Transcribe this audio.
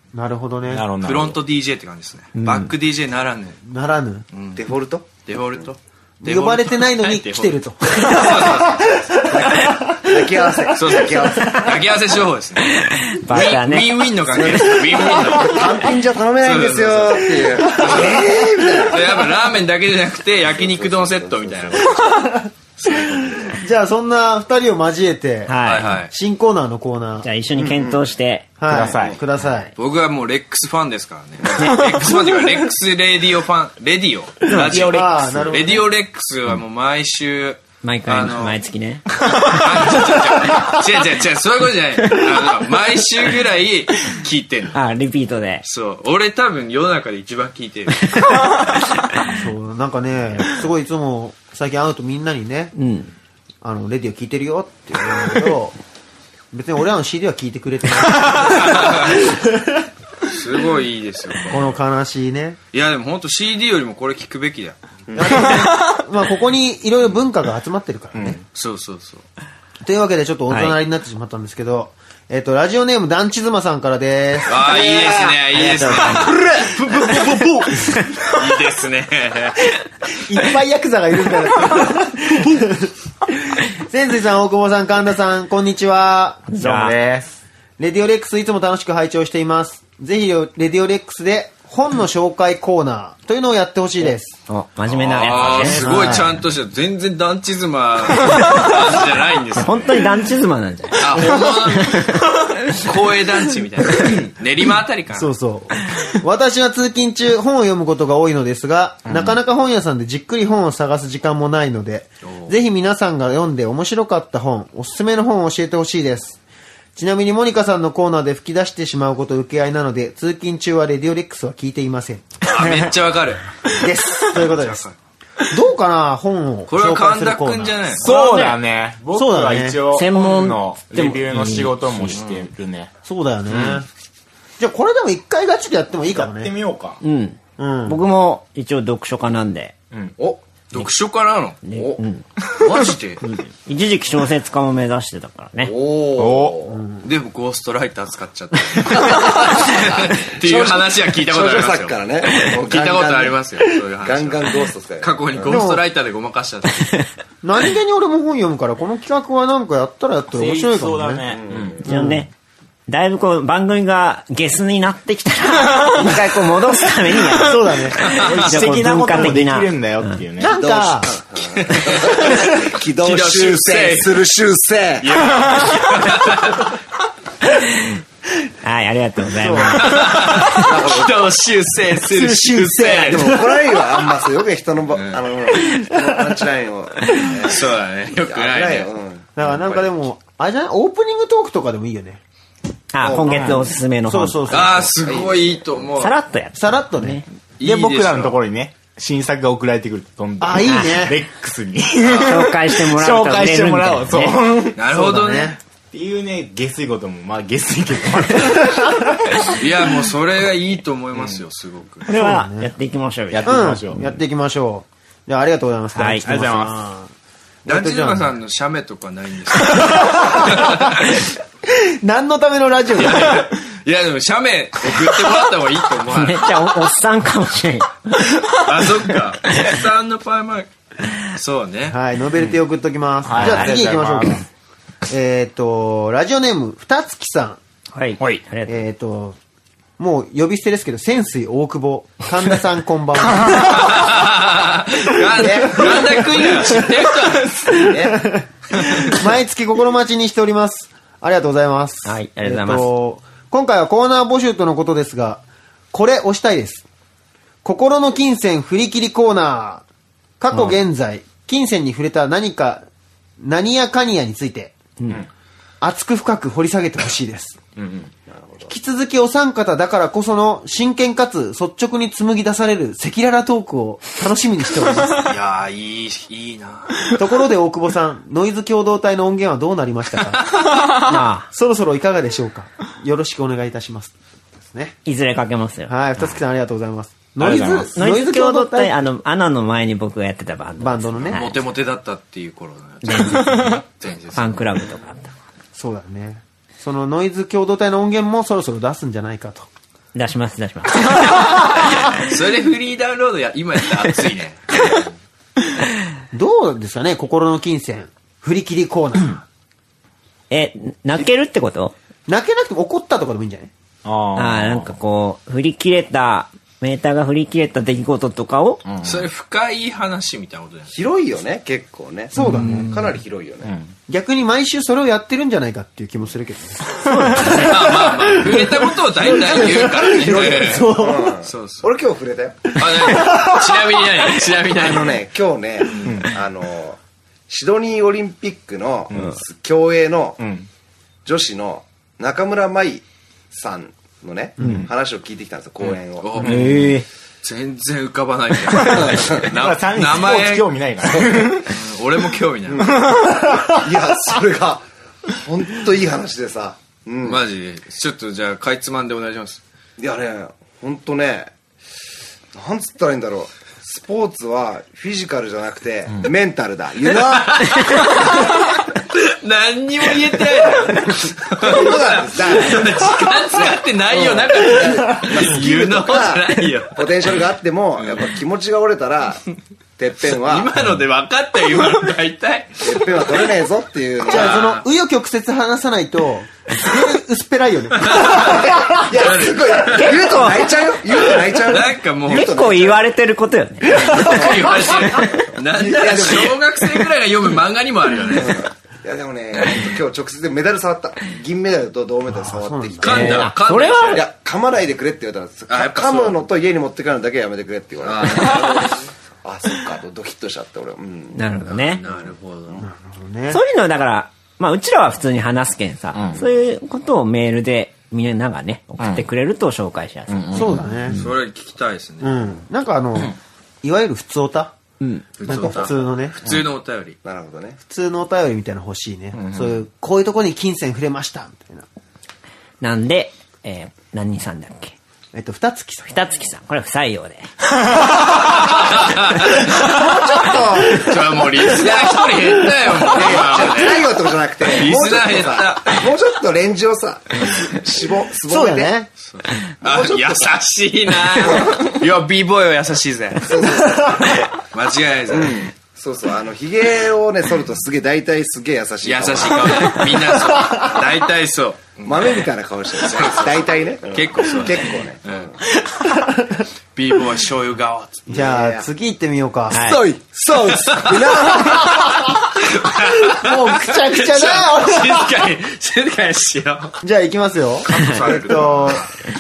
う。なるほどねな。るほどなフるほロどント DJ って感じですね。バック DJ ならぬ、ならぬ。デフォルトデフォルト。呼ばれてないの に来てると。抱き合わせそうそう抱き合わせ掛け合わせ商法ですね。バカウィね。ンウィンの関係です。ウィンウィンの。単品じゃ頼めないんですよっていでやうっぱラーメンだけじゃなくて焼肉丼セットみたいな。は じゃあそんな二人を交えて、いははい。新コーナーのコーナい。ー。じゃあ一緒に検討して、はいくださいくださ い。僕はもうレックスファンですからね。レックスファンっていうか、レックスレディオファン、レディオ。ラジオレあッーなるほどクス。レディオレックスはもう毎週、毎回、あの毎月ね。あ違う違う違う違う違う、そういうことじゃない。あの、毎週ぐらい聞いてんの。あ、リピートで。そう。俺多分世の中で一番聞いてる。そう、なんかね、すごいいつも最近会うとみんなにね、うん。あの、レディオ聞いてるよって言うんだけど、別に俺らの CD は聞いてくれてない。すごいいいですよ。この悲しいね。いやでも本当 CD よりもこれ聞くべきだよ。まあ、ここにいろいろ文化が集まってるからね。そうそうそう。というわけで、ちょっと大人になってしまったんですけど、えっ、と、ラジオネーム、団地妻さんからです。ああ、いいですね、いいですね。 いいですね。いっぱいヤクザがいるんだよ。潜水さん、大久保さん、神田さん、こんにちは。じゃあ、です。レディオレックスいつも楽しく拝聴しています。ぜひ、レディオレックスで本の紹介コーナーというのをやってほしいです。お真面目なあやあ、つすだね。ごいちゃんとした。全然ダンチズマの感じじゃないんです。本当に団地妻なんじゃないあ、ほんま、公営団地みた いな。練馬あたりかな。そうそう。私は通勤中本を読むことが多いのですが、なかなか本屋さんでじっくり本を探す時間もないので、ぜひ皆さんが読んで面白かった本、おすすめの本を教えてほしいです。ちなみにモニカさんのコーナーで吹き出してしまうこと受け合いなので、通勤中はレディオレックスは聞いていません。あめっちゃわかる。です。ということです。どうかな本をこれは紹介神する田コーくナんー。じゃないのそうだね。僕そうだはね一応、専門本のレビューの仕事もしてるね。そうだよね。じゃあこれでも一回ガチでやってもいいかもやってね。みようか。うん。うん。僕も一応読書家なんで、お読書家なのおマジで一時期小説家も目指してたからね。おーでもゴーストライター使っちゃった。 っていう話は聞いたことあります少女作よ。からね聞いたことありますよ。そういう話は。ガンガンゴースト使え過去にゴーストライターでごまかしちゃった。何気に俺も本読むから、この企画はなんかやったらやったら面白いかそうもだね。ね。うん一応ね、だいぶこう、番組がゲスになってきたら、一回こう戻すためにやる。そうだね。歴史的なこともできるんだよっていうね。なんか、軌道修正する修正はい、ありがとうございます。人を修正する修で正。も怒られるよあんまそうよく人のばあの人のパンチラインをそうだね。よくないね。うんだからなんかでも、あれじゃないオープニングトークとかでもいいよね。あ、今月おすすめのそ本。うそうそう。ああ、すごいいいと思うさ。らっとやる。さらっとね。いいで、しょ僕らのところにね、新作が送られてくると、どんどん。あいいねレックス に。紹介してもらう紹と介売しれてるみもたいらなおう。ねそう。っなるほどね。ていうね、下水ことも、まあ下水けど。いや、もうそれがいいと思いますよ、すごく。これはやっていきましょうよ。やっていきましょう。うん。やっていきましょう。じゃあありがとうございます。はいありがとうございます。ダンチジマさんの写メとかないんですか何のためのラジオだよいいや、でも、写メ送ってもらった方がいいと 思わなめっい。ちゃおおっさんかもしれん。あ、そっか。おっさんのパーマ、そうね。はい、ノベルティ送っときます。はいじゃあ次行きましょうありがとうございか。えっと、ラジオネーム、ふたつきさん。はい。はいありがとう。えっと、もう呼び捨てですけど、潜水大久保。神田さんこんばんは。なんで、なんだクイーン知ってる人なんですね。 毎月心待ちにしております。ありがとうございます。はいありがとうございますえーと今回はコーナー募集とのことですが、これ押したいです。心の金銭振り切りコーナー。過去現在、金銭に触れた何か、何やかにやについて、熱く深く掘り下げてほしいです。引き続きお三方だからこその真剣かつ率直に紡ぎ出される赤裸々トークを楽しみにしております。いやー、いい、いいなところで大久保さん、ノイズ共同体の音源はどうなりましたかまあ、そろそろいかがでしょうかよろしくお願いいたします。ですね。いずれかけますよ。はい、二月さんありがとうございます。ノあイりズがとうございま、ノイズ共同体、あの、アナの前に僕がやってたバンド。バンドのね、モテモテだったっていう頃の伝説前日フ。ァンクラブとかあった。そうだね。そのノイズ共同体の音源もそろそろ出すんじゃないかと。出します、出します。それでフリーダウンロードや、今やったら熱いね。どうですかね心の金銭。振り切りコーナえ、泣けるってことー。泣けなくても怒ったとかでもいいんじゃないあ ああ、なんかこう、振り切れた、メーターが振り切れた出来事とかを、それ深い話みたいなことじゃない広いよね、結構ね。そうだね。かなり広いよね。逆に毎週それをやってるんじゃないかっていう気もするけどね。まあまあまあ、触れたことを大体言うからね。そう。そうそう。俺今日触れたよ。あ何ちなみに何ちなみにあ何のね、今日ね、あの、シドニーオリンピックの競泳の女子の中村舞さんのね、話を聞いてきたんですよ、講演を。おええ全然浮かばないみたいだなからな3人名スポーツ前、興味ないから。俺も興味ない。いや、それが、ほんといい話でさ。うん。マジで。ちょっとじゃあ、かいつまんでお願いします。いやね、ほんとね、なんつったらいいんだろう。スポーツはフィジカルじゃなくて、メンタルだ。言うな 何にも言えてないのそうなんです。だから時間使ってないよ、なかった。言うのじゃないよ。ポテンシャルがあっても、やっぱ気持ちが折れ たら、てっぺんは、今ので分かったよ、今の大体。てっぺんは取れねえぞっ ていうのじゃあそが。の、紆余曲折話さないと、すごい薄っぺらいよね。いや、すごい。言うと泣いちゃ うよ。言うと泣いちゃうよ。なんかもう、結構言われてることよね。なんなら小学生くらいが読む漫画にもあるよね。いや、でもね、今日直接メダル触った。銀メダルと銅メダル触ってきて。噛んだ、噛んだ。それはいや、噛まないでくれって言われたんです。あやっぱそ噛うむのと家に持って帰るのだけはやめてくれって言われた。 あ、そっか、とドキッとしちゃって、俺。うん。なるほどね。なるほど。 そういうのだから、まあ、うちらは普通に話すけんさ、そういうことをメールでみんながね、送ってくれると紹介しやすい。そうだね。それ聞きたいですね。うん。なんかあの、いわゆる普通おた普な通んかの普通のね。普通のお便り。なるほど ね。普通のお便りみたいなの欲しいね、そういうこういうとこに金銭触れましたみたいななんで、えー、何人さんだっけえっと二月さん二月さん、これは不採用で。じゃあもうリスナー一人減ったよ、もう今ね太陽ってことじゃなくて、リもうスちょナっー減とっさ、た。もうちょっとレンジをさ、しぼ、すぼそうだめて。ねあ、優しいな。いや、b ボーイは優しいぜ。間違いないぜ。そうそう、あの、髭をね、剃るとすげえ、大体すげえ優しい。優しい。顔だみんなそう。大体そう。豆みたいな顔してる。 大体ね。結構そう結構ね。 b ボーイ醤油顔。じゃあ次行ってみようか、そうい、そうい、 もうくちゃくちゃだよ静かに、静かにしよう。じゃあ行きますよされえるっと